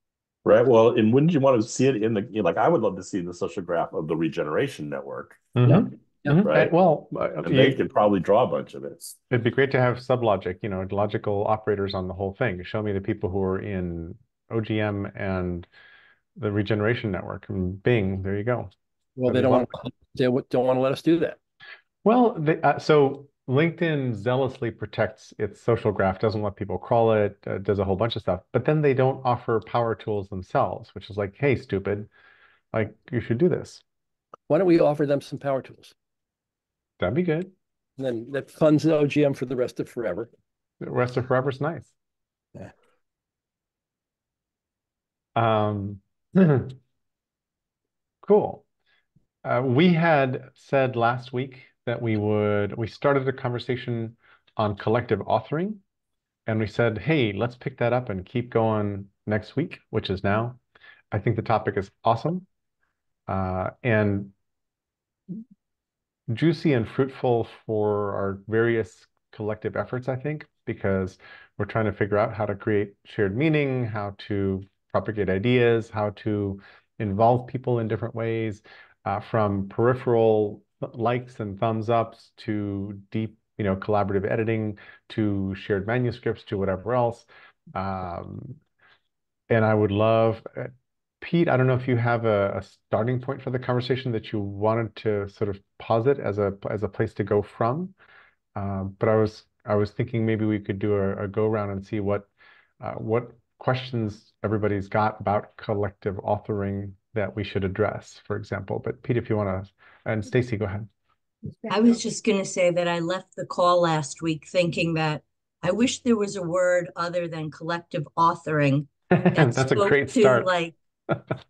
Right. Well, and wouldn't you want to see it in the you know, like I would love to see the social graph of the regeneration network. Mm -hmm. Yeah. Right. Well, uh, and they could probably draw a bunch of it. It'd be great to have sublogic, you know, logical operators on the whole thing. Show me the people who are in OGM and the regeneration network and Bing. There you go. Well, That'd they don't want they don't want to let us do that. Well, they, uh, so LinkedIn zealously protects its social graph, doesn't let people crawl it, uh, does a whole bunch of stuff, but then they don't offer power tools themselves, which is like, hey, stupid, like you should do this. Why don't we offer them some power tools? That'd be good. And then that funds the OGM for the rest of forever. The rest of forever is nice. Yeah. Um, cool. Uh, we had said last week that we would, we started a conversation on collective authoring. And we said, hey, let's pick that up and keep going next week, which is now. I think the topic is awesome. Uh, and juicy and fruitful for our various collective efforts, I think, because we're trying to figure out how to create shared meaning, how to propagate ideas, how to involve people in different ways, uh, from peripheral likes and thumbs ups to deep, you know, collaborative editing to shared manuscripts to whatever else. Um, and I would love, uh, Pete, I don't know if you have a, a, starting point for the conversation that you wanted to sort of posit as a as a place to go from. Uh, but I was I was thinking maybe we could do a, a go around and see what uh, what questions everybody's got about collective authoring that we should address, for example. But Pete, if you want to, and Stacy, go ahead. I was just going to say that I left the call last week thinking that I wish there was a word other than collective authoring. That That's a great start. Like